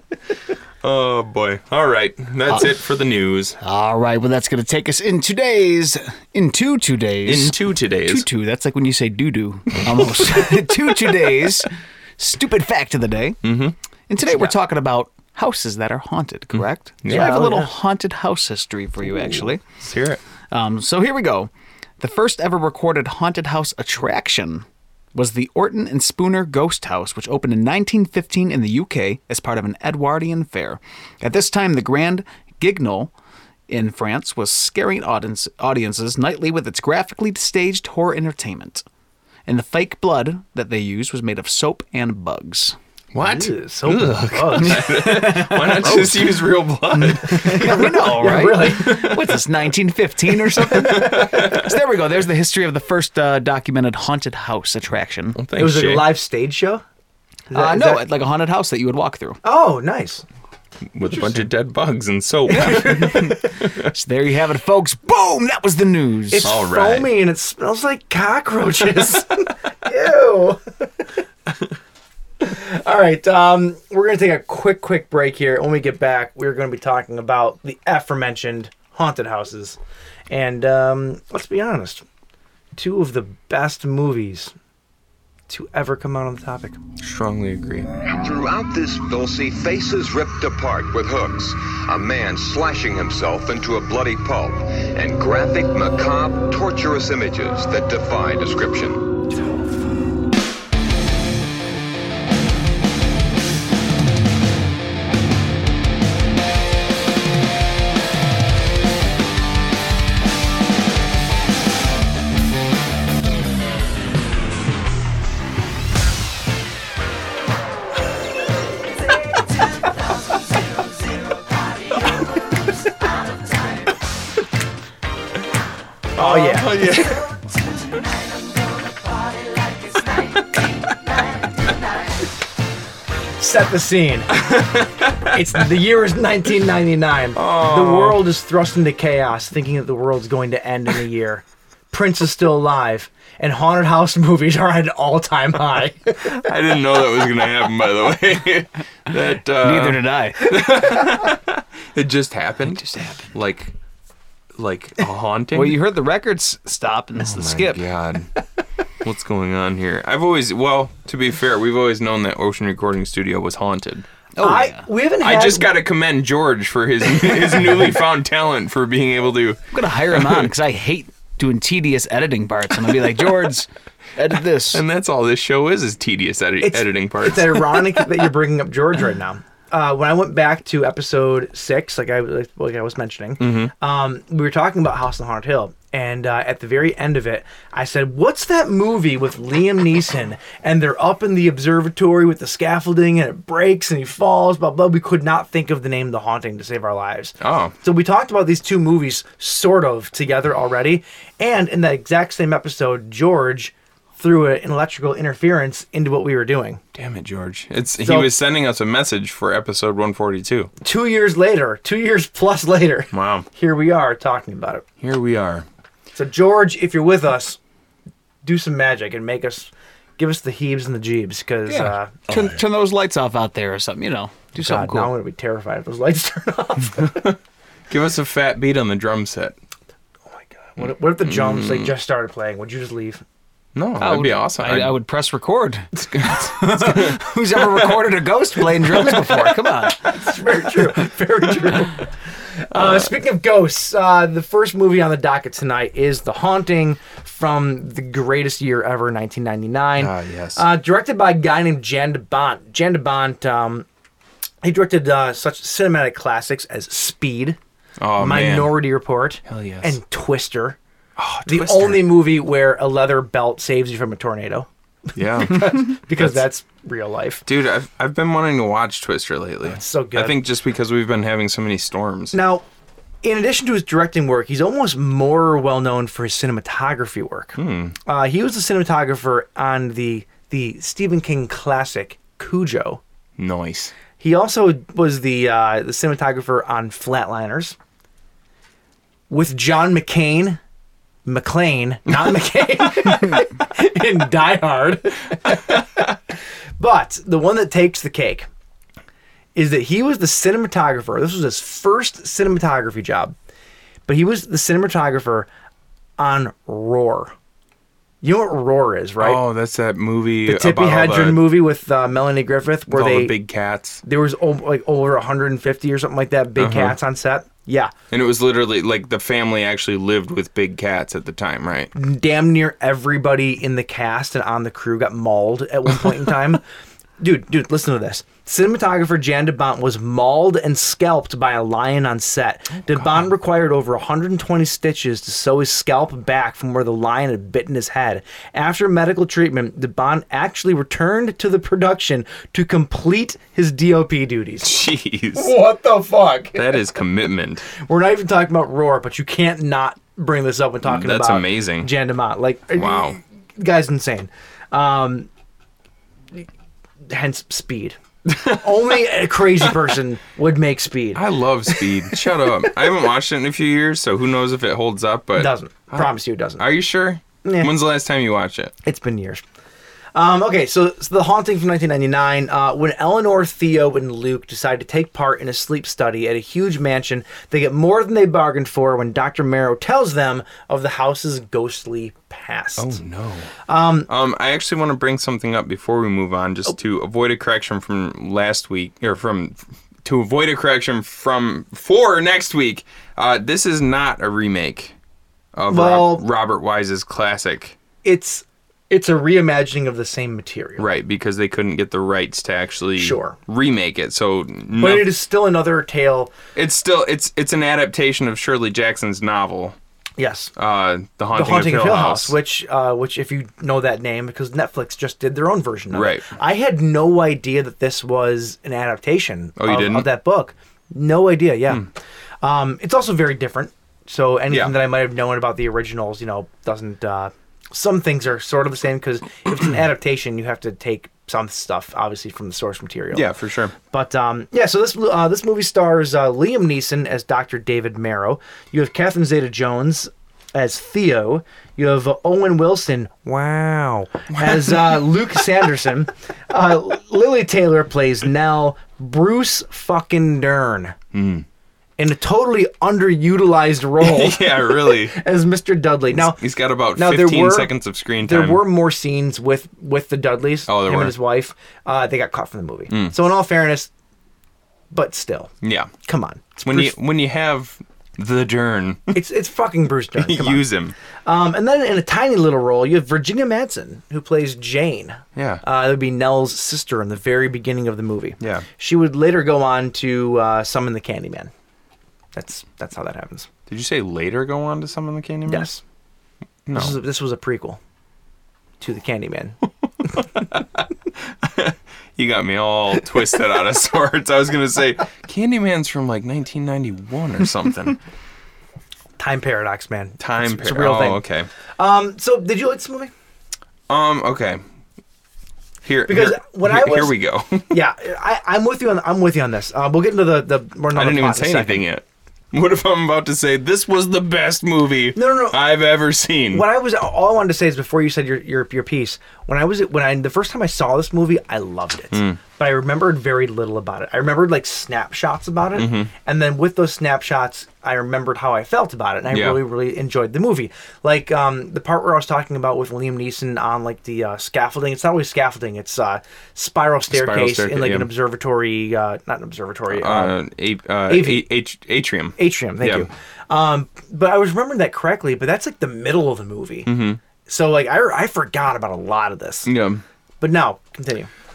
Oh boy. All right. That's it for the news. All right, well, that's going to take us in today's, into today's, Into two today's. two. That's like when you say doo doo almost. two today's stupid fact of the day. Mm-hmm. And today we're talking about houses that are haunted, Mm-hmm. correct? So I have a Oh, Yeah. little haunted house history for you, actually. Let's hear it. Um, so here we go. The first ever recorded haunted house attraction was the Orton and Spooner Ghost House, which opened in 1915 in the UK as part of an Edwardian fair. At this time, the Grand Gignol in France was scaring audience, audiences nightly with its graphically staged horror entertainment. And the fake blood that they used was made of soap and bugs. What? Ew, so gross. Why not just use real blood? Yeah, we know, right? really. What's this, 1915 or something? so there we go. There's the history of the first uh, documented haunted house attraction. Thanks, It was Jay. a live stage show. Is Uh, that- is no, that- like a haunted house that you would walk through. Oh, nice. with a bunch of dead bugs and soap. so there you have it, folks. Boom! That was the news. It's foamy and it smells like cockroaches. Ew. All right, um, we're going to take a quick, quick break here. When we get back, we're going to be talking about the aforementioned haunted houses. And um, let's be honest, two of the best movies to ever come out on the topic. Strongly agree. Throughout this, they'll see faces ripped apart with hooks, a man slashing himself into a bloody pulp, and graphic, macabre, torturous images that defy description. Oh, yeah. Oh, yeah. Set the scene. it's the year is 1999. The Oh. world is thrust into chaos, thinking that the world's going to end in a year. Prince is still alive, and haunted house movies are at an all-time high. I didn't know that was going to happen, by the way. that uh, Neither did I. it just happened. It just happened. Like, like a haunting. Well, you heard the records stop and it's Oh the My skip. God. What's going on here? I've always, well, to be fair, we've always known that Ocean Recording Studio was haunted. Oh, I yeah. we haven't. Had, I just got to commend George for his his newly found talent for being able to. I'm gonna hire him on because I hate doing tedious editing parts. I'm gonna be like, George, edit this. And that's all this show is is tedious edi- It's- editing parts. It's ironic that you're bringing up George right now. Uh, when I went back to episode six, like I like, like I was mentioning, um, we were talking about House on Haunted Hill, and uh, at the very end of it, I said, "What's that movie with Liam Neeson and they're up in the observatory with the scaffolding and it breaks and he falls, blah blah." We could not think of the name The Haunting to save our lives. Oh. So we talked about these two movies sort of together already, and in that exact same episode, George threw an electrical interference into what we were doing. Damn it, George! It's he So- was sending us a message for episode 142. two years later, two years plus later, Wow. here we are talking about it. Here we are. So George, if you're with us, do some magic and make us give us the heaves and the jeebs because uh, turn, turn those lights off out there or something. You know, do something God, now I'm cool. gonna be terrified if those lights turn off. Give us a fat beat on the drum set. What, if- what if the drums Mm. like just started playing? Would you just leave? No, I that'd would- be awesome. Oh, I, I would press record. Who's ever recorded a ghost playing drums before? Come on. It's very true. Very true. Uh, speaking of ghosts, uh, the first movie on the docket tonight is The Haunting from the greatest year ever, 1999. Ah, yes. Uh, directed by a guy named Jan de Bont. Jan de Bont, um, he directed uh, such cinematic classics as Speed, Oh, man. Minority Report, yes. Ah, and Twister. the Twister. only movie where a leather belt saves you from a tornado, Yeah. because that's, real life. Dude, I've, I've been wanting to watch Twister lately. so good. I think just because we've been having so many storms. Now, in addition to his directing work, he's almost more well known for his cinematography work. Uh, he was the cinematographer on the the Stephen King classic Cujo. Nice. He also was the uh, the cinematographer on Flatliners with John McCain, McClane, not McCain, in Die Hard. but the one that takes the cake is that he was the cinematographer. This was his first cinematography job, but he was the cinematographer on Roar. You know what Roar is, right? Oh, that's that movie. the Tippy about all Hedren the, movie with uh, Melanie Griffith, with where all they the big cats. there was o- like over 150 or something like that big cats on set. Yeah, And it was literally like the family actually lived with big cats at the time, right? damn near everybody in the cast and on the crew got mauled at one point in time. dude, dude, listen to this. Cinematographer Jan DeBont was mauled and scalped by a lion on set. DeBont required over 120 stitches to sew his scalp back from where the lion had bitten his head. After medical treatment, DeBont actually returned to the production to complete his DOP duties. Jeez. What the fuck? That is commitment. We're not even talking about Roar, but you can't not bring this up when talking That's about amazing. Jan DeMott. Like Wow. the guy's insane. Um hence speed. Only a crazy person would make Speed. I love Speed. Shut up. I haven't watched it in a few years, so who knows if it holds up? But It doesn't. Promise you, it doesn't. Are you sure? Yeah. When's the last time you watched it? It's been years. Um, okay, so, so the haunting from 1999. Uh, when Eleanor, Theo, and Luke decide to take part in a sleep study at a huge mansion, they get more than they bargained for when Dr. Marrow tells them of the house's ghostly past. Oh no. Um, I actually want to bring something up before we move on, Oh. just to avoid a correction from last week, or from to avoid a correction from for next week. Uh, this is not a remake of Well- Rob, Robert Wise's classic, It's it's a reimagining of the same material, right? Because they couldn't get the rights to actually Sure. remake it. So, no, but it is still another tale. it's still it's it's an adaptation of Shirley Jackson's novel, Yes. uh, The Haunting, the Haunting of of Hill House, House. which, uh, which if you know that name, because Netflix just did their own version of Right. it. I had no idea that this was an adaptation Oh, you of, didn't? Hmm. of that book. No idea, yeah. Um, it's also very different. So anything Yeah. that I might have known about the originals, you know, doesn't. Uh, some things are sort of the same because if it's an adaptation, you have to take some stuff, obviously, from the source material. Yeah, for sure. But um, yeah, so this uh, this movie stars uh, Liam Neeson as Dr. David Marrow. You have Catherine Zeta-Jones as Theo. You have uh, Owen Wilson, wow, as uh, Luke Sanderson. Uh, Lily Taylor plays Nell. Bruce fucking Dern Hmm. in a totally underutilized role yeah, really. as Mr. Dudley. Now He's got about now, there 15 were- seconds of screen there time. were more scenes with with the Dudleys, Oh, there him were. and his wife. Uh, they got cut from the movie. Mm. So in all fairness, but still, yeah. come on. It's when Bruce- you when you have the Dern, it's it's fucking Bruce Dern. Come on. use him. Um, and then in a tiny little role, you have Virginia Madsen who plays Jane. Yeah. Uh, that would be Nell's sister in the very beginning of the movie. Yeah. She would later go on to uh, summon the Candyman. That's that's how that happens. Did you say later go on to summon the Candyman? Yes. No. This, is a, this was a prequel to the Candyman. You got me all twisted out of sorts. I was gonna say Candyman's from like 1991 or something. Time paradox, man. Time It's- it's a par- real oh, thing. okay. Um, so did you like this movie? Um. Okay. Here. Because here, when I here, here was- we go. yeah, I, I'm with you on I'm with you on this. Uh, we'll get into the the. More I didn't even say anything yet. What if I'm about to say this was the best movie No, no, no. I've ever seen? What I was all I wanted to say is before you said your your, your piece. When I was when I the first time I saw this movie, I loved it, Mm. but I remembered very little about it. I remembered like snapshots about it, Mhm. and then with those snapshots, I remembered how I felt about it, and I Yeah. really really enjoyed the movie. Like um, the part where I was talking about with Liam Neeson on like the uh, scaffolding. It's not always scaffolding. It's uh, spiral staircase staircase, in like an yeah. observatory, uh, not an observatory. uh, uh, a, uh, AV. a, H, atrium. Atrium, thank Yeah. you. Um, but I was remembering that correctly, but that's like the middle of the movie. Mhm. So like I, I forgot about a lot of this. Yeah. But now continue.